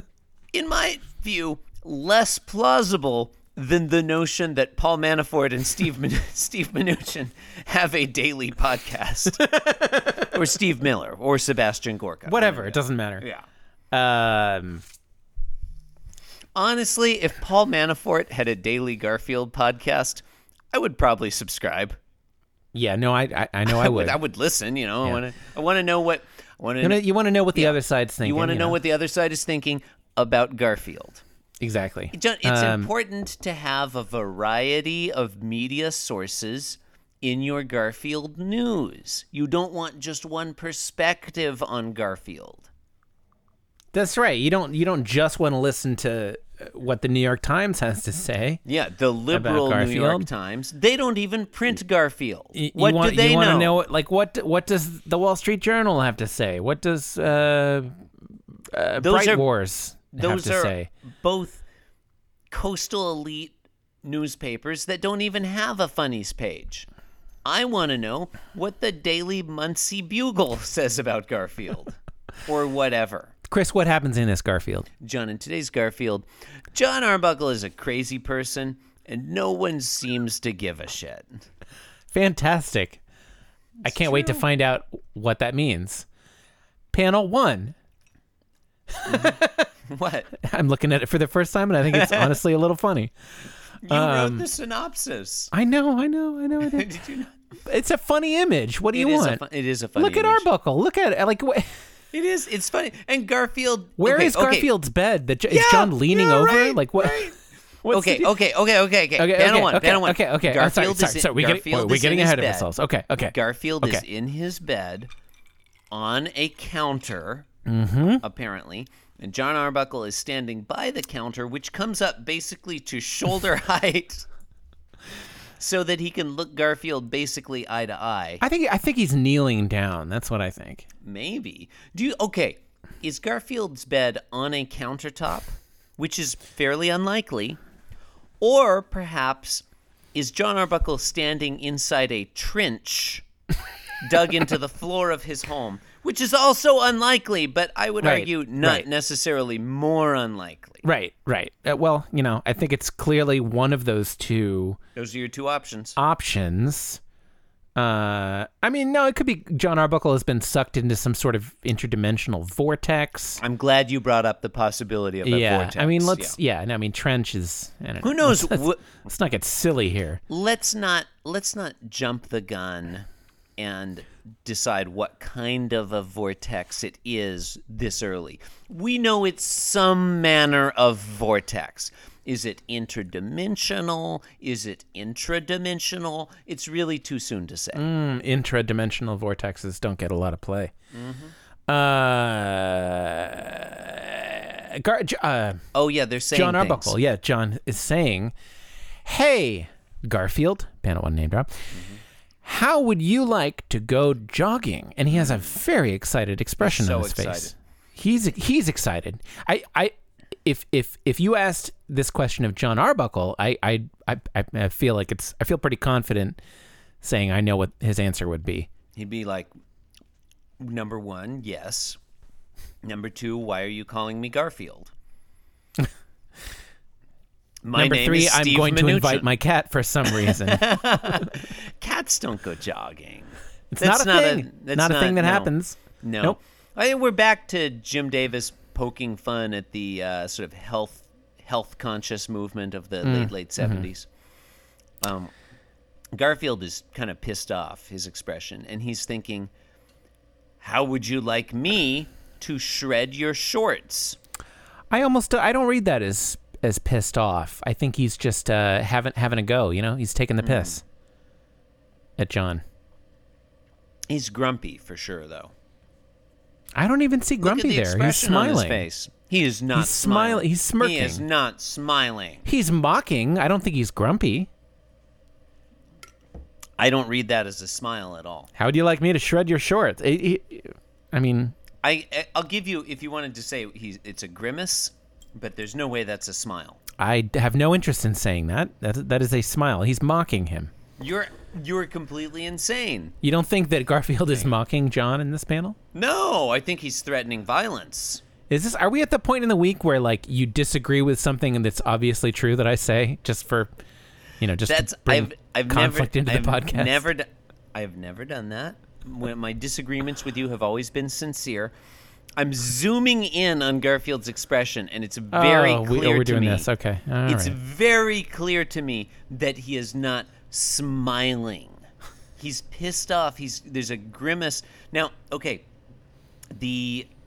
in my view, less plausible than the notion that Paul Manafort and Steve Min- Steve Mnuchin have a daily podcast, or Steve Miller, or Sebastian Gorka, Whatever. It doesn't matter. Yeah. Um, Honestly, if Paul Manafort had a daily Garfield podcast, I would probably subscribe. yeah. No, I I, I know I would. I would listen. You know, I want to. I want to know what. I want You wanna- to. you want to know what the other side's thinking. You want to know what the other side is thinking about Garfield. exactly. John, it's Um, important to have a variety of media sources in your Garfield news. You don't want just one perspective on Garfield. That's right. You don't you don't just want to listen to uh, what the New York Times has Mm-hmm. to say. Yeah, the liberal New York Garfield? Times. They don't even print Garfield. Y- what you want, do they you want know? to know like what what does the Wall Street Journal have to say? What does uh, uh Those Bright are- Wars those have to are say? both coastal elite newspapers that don't even have a funnies page. I want to know what the Daily Muncie Bugle says about Garfield or whatever. Chris, what happens in this Garfield? John, in today's Garfield, John Arbuckle is a crazy person and no one seems to give a shit. Fantastic. I can't wait to find out what that means. Panel 1. What? I'm looking at it for the first time and I think it's honestly a little funny. You wrote the synopsis. Um, I know, I know, I know I did. Did you not? It's a funny image. What do It you is, a want? fun, it is a funny Look at image. Arbuckle. Look at it. Like what It is. It's funny. And Garfield. Where okay, is okay. Garfield's bed? That Jo- is Yeah, John leaning yeah, over? right, like what? right. what's okay, the- okay, okay, okay, okay. Okay, Panel okay, one, okay, panel one. Okay, okay. Oh, Garfield sorry, is sorry, in, sorry. We're getting, Garfield we're is getting in his ahead of bed. ourselves. Okay, okay. Garfield is Okay. in his bed on a counter, Mm-hmm. apparently, and John Arbuckle is standing by the counter, which comes up basically to shoulder height, so that he can look Garfield basically eye to eye. I think I think he's kneeling down. That's what I think. Maybe. Do you? Okay. Is Garfield's bed on a countertop? which is fairly unlikely, or perhaps is John Arbuckle standing inside a trench dug into the floor of his home, which is also unlikely, but I would Right, argue not right. necessarily more unlikely. Right, right. Uh, well, you know, I think it's clearly one of those two Those are your two Uh, options. options. Uh, I mean, no, it could be John Arbuckle has been sucked into some sort of interdimensional vortex. I'm glad you brought up the possibility of a yeah, vortex. I mean, yeah. let's yeah, and I mean, trench is. I don't Who know. knows? Let's, what- let's not get silly here. let's not let's not jump the gun and decide what kind of a vortex it is this early. We know it's some manner of vortex. Is it interdimensional? Is it intradimensional? It's really too soon to say. Mm, intradimensional vortexes don't get a lot of play. Mm-hmm. Uh, Gar- J- uh, Oh yeah, they're saying John things. Arbuckle, yeah, John is saying, "Hey, Garfield, panel one name drop. Mm-hmm. How would you like to go jogging?" And he has a very excited expression so on his face. excited. He's he's excited. I I if if if you asked this question of John Arbuckle, I I I, I- I feel like it's I feel pretty confident saying I know what his answer would be. He'd be like, number one, yes. Number two, why are you calling me Garfield? My Number name three, is I'm Steve going to invite Mnuchin. my cat for some reason. cats don't go jogging. It's That's not a thing. that's not a thing that no. happens. No. Nope. I think we're back to Jim Davis poking fun at the uh, sort of health health conscious movement of the Mm. late late Mm-hmm. 70s Um, Garfield is kind of pissed off his expression, and he's thinking, "How would you like me to shred your shorts?" I almost I don't read that as as pissed off. I think he's just uh, having having a go. You know, he's Hmm. taking the piss at John. He's grumpy for sure, though. I don't even see Look at Grumpy the there. He's expression on his smiling. face. He is not He's smil- smiling. he's He is smirking. not smiling. He's mocking. I don't think he's grumpy. I don't read that as a smile at all. How would you like me to shred your shorts? I- I- I mean, I I- I'll give you if you wanted to say he's it's a grimace, but there's no way that's a smile. I d- have no interest in saying that. That that is a smile. He's mocking him. You're you're completely insane. You don't think that Garfield is mocking John in this panel? No, I think he's threatening violence. Is this are we at the point in the week where like you disagree with something and that's obviously true that I say just for you know just to That's bring I've I've conflict into never the I've podcast? Never, d- I've never done that. When my disagreements with you have always been sincere. I'm zooming in on Garfield's expression, and it's very oh, clear we, oh, we're to doing me. this. Okay, all it's right. very clear to me that he is not smiling. He's pissed off. He's there's a grimace. Now, okay, the